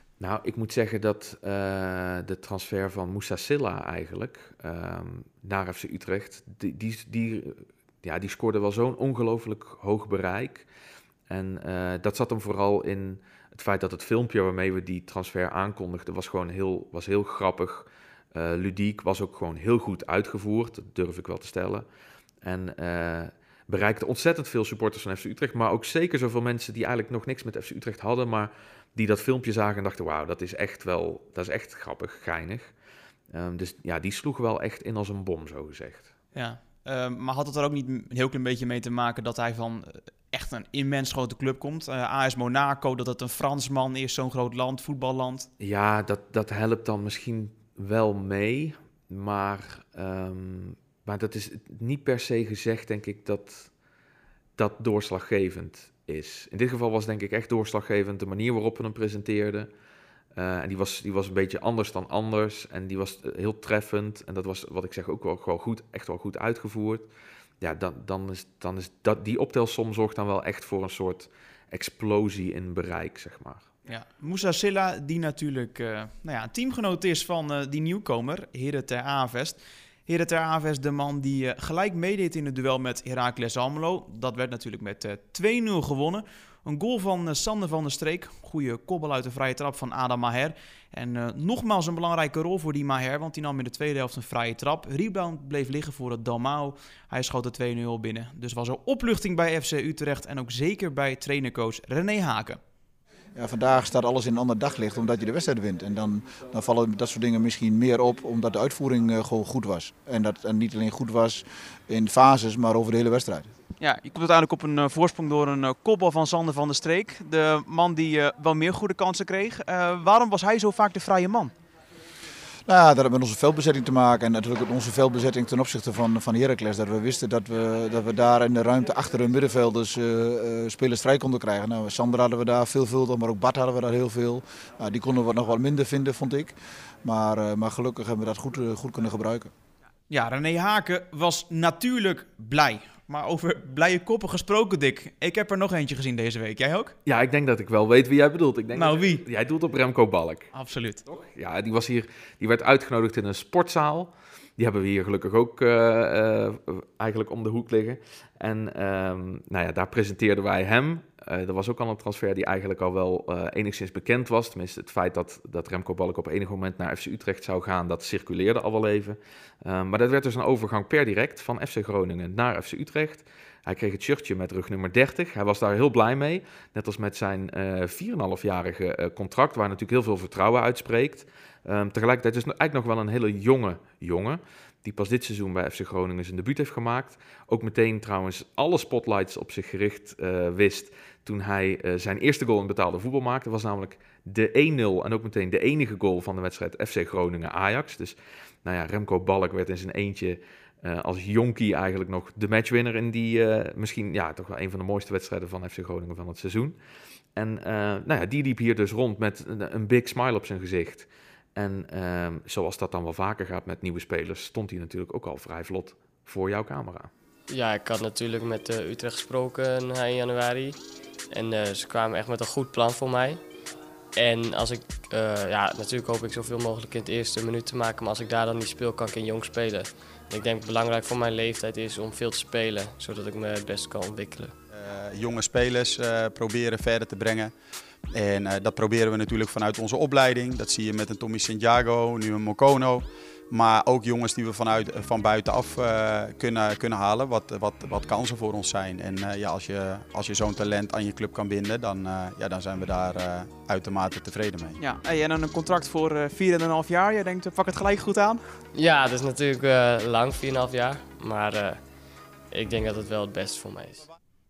Nou, ik moet zeggen dat uh, de transfer van Moussa Silla eigenlijk um, naar FC Utrecht, die, die, die, ja, die scoorde wel zo'n ongelooflijk hoog bereik. En uh, dat zat hem vooral in het feit dat het filmpje waarmee we die transfer aankondigden, was gewoon heel, was heel grappig. Uh, ludiek, was ook gewoon heel goed uitgevoerd, durf ik wel te stellen. En bereikte ontzettend veel supporters van FC Utrecht, maar ook zeker zoveel mensen die eigenlijk nog niks met FC Utrecht hadden, maar die dat filmpje zagen en dachten, wauw, dat is echt wel, dat is echt grappig, geinig. Um, dus ja, die sloeg wel echt in als een bom, zo gezegd. Ja, um, maar had het er ook niet een heel klein beetje mee te maken dat hij van eh, echt een immens grote club komt? Uh, eh, AS Monaco, dat het een Fransman is, zo'n groot land, voetballand. Ja, dat, dat helpt dan misschien wel mee, maar, um, maar dat is niet per se gezegd, denk ik, dat dat doorslaggevend is. In dit geval was denk ik echt doorslaggevend de manier waarop we hem presenteerden. Uh, en die was, die was een beetje anders dan anders. En die was eh, heel treffend. En dat was, wat ik zeg, ook wel gewoon goed, echt wel goed uitgevoerd. Ja, dan, dan is, dan is dat, die optelsom zorgt dan wel echt voor een soort explosie in bereik, zeg maar. Ja, Moussa Silla, die natuurlijk uh, nou ja, een teamgenoot is van die nieuwkomer, Heren ter Avest. Heren ter Aves, de man die uh, gelijk meedeed in het duel met Heracles Almelo. Dat werd natuurlijk met uh, 2-0 gewonnen. Een goal van uh, Sander van der Streek. Goede kobbel uit de vrije trap van Adam Maher. En nogmaals een belangrijke rol voor die Maher, want die nam in de tweede helft een vrije trap. Rebound bleef liggen voor het Dalmau. Hij schoot de 2-0 binnen. Dus was er opluchting bij FC Utrecht en ook zeker bij trainercoach René Haken. Ja, vandaag staat alles in een ander daglicht omdat je de wedstrijd wint. En dan, dan vallen dat soort dingen misschien meer op omdat de uitvoering uh, gewoon goed was. En dat en niet alleen goed was in fases, maar over de hele wedstrijd. Ja, je komt uiteindelijk op een uh, voorsprong door een uh, kopbal van Sander van der Streek. De man die wel meer goede kansen kreeg. waarom was hij zo vaak de vrije man? Nou dat had met onze veldbezetting te maken. En natuurlijk onze veldbezetting ten opzichte van, van Heracles. Dat we wisten dat we, dat we daar in de ruimte achter de middenvelders uh, uh, spelers vrij konden krijgen. Nou, Sander hadden we daar veelvuldig, maar ook Bart hadden we daar heel veel. Nou, die konden we nog wat minder vinden, vond ik. Maar, uh, maar gelukkig hebben we dat goed, goed kunnen gebruiken. Ja, René Haken was natuurlijk blij. Maar over blije koppen gesproken, Dick. Ik heb er nog eentje gezien deze week. Jij ook? Ja, ik denk dat ik wel weet wie jij bedoelt. Ik denk nou, wie? Jij doelt op Remco Balk. Absoluut. Toch? Ja, die was hier. Die werd uitgenodigd in een sportzaal. Die hebben we hier gelukkig ook uh, uh, eigenlijk om de hoek liggen. En um, nou ja, daar presenteerden wij hem. Uh, er was ook al een transfer die eigenlijk al wel uh, enigszins bekend was. Tenminste, het feit dat, dat Remco Balk op enig moment naar FC Utrecht zou gaan, dat circuleerde al wel even. Uh, maar dat werd dus een overgang per direct van FC Groningen naar FC Utrecht. Hij kreeg het shirtje met rug nummer 30. Hij was daar heel blij mee. Net als met zijn 4,5-jarige contract, waar natuurlijk heel veel vertrouwen uitspreekt. Um, tegelijkertijd is het eigenlijk nog wel een hele jonge jongen die pas dit seizoen bij FC Groningen zijn debuut heeft gemaakt. Ook meteen trouwens alle spotlights op zich gericht uh, wist toen hij uh, zijn eerste goal in betaalde voetbal maakte. Was namelijk de 1-0 en ook meteen de enige goal van de wedstrijd FC Groningen-Ajax. Dus nou ja, Remco Balk werd in zijn eentje uh, als jonkie eigenlijk nog de matchwinner in die misschien ja, toch wel een van de mooiste wedstrijden van FC Groningen van het seizoen. En nou ja, die liep hier dus rond met een big smile op zijn gezicht. En um, zoals dat dan wel vaker gaat met nieuwe spelers, stond hij natuurlijk ook al vrij vlot voor jouw camera. Ja, ik had natuurlijk met uh, Utrecht gesproken in januari. En uh, ze kwamen echt met een goed plan voor mij. En als ik, uh, ja, natuurlijk hoop ik zoveel mogelijk in het eerste minuut te maken. Maar als ik daar dan niet speel, kan ik in jong spelen. En ik denk dat belangrijk voor mijn leeftijd is om veel te spelen, zodat ik me het best kan ontwikkelen. jonge spelers proberen verder te brengen. En uh, dat proberen we natuurlijk vanuit onze opleiding. Dat zie je met een Tommy Santiago, nu een Mokono. Maar ook jongens die we vanuit, van buitenaf uh, kunnen, kunnen halen, wat, wat, wat kansen voor ons zijn. En uh, ja, als je, als je zo'n talent aan je club kan binden, dan, ja, dan zijn we daar uitermate tevreden mee. Ja, hey, en dan een contract voor 4,5 jaar. Jij denkt, pak het gelijk goed aan? Ja, dat is natuurlijk lang, 4,5 jaar. Maar ik denk dat het wel het beste voor mij is.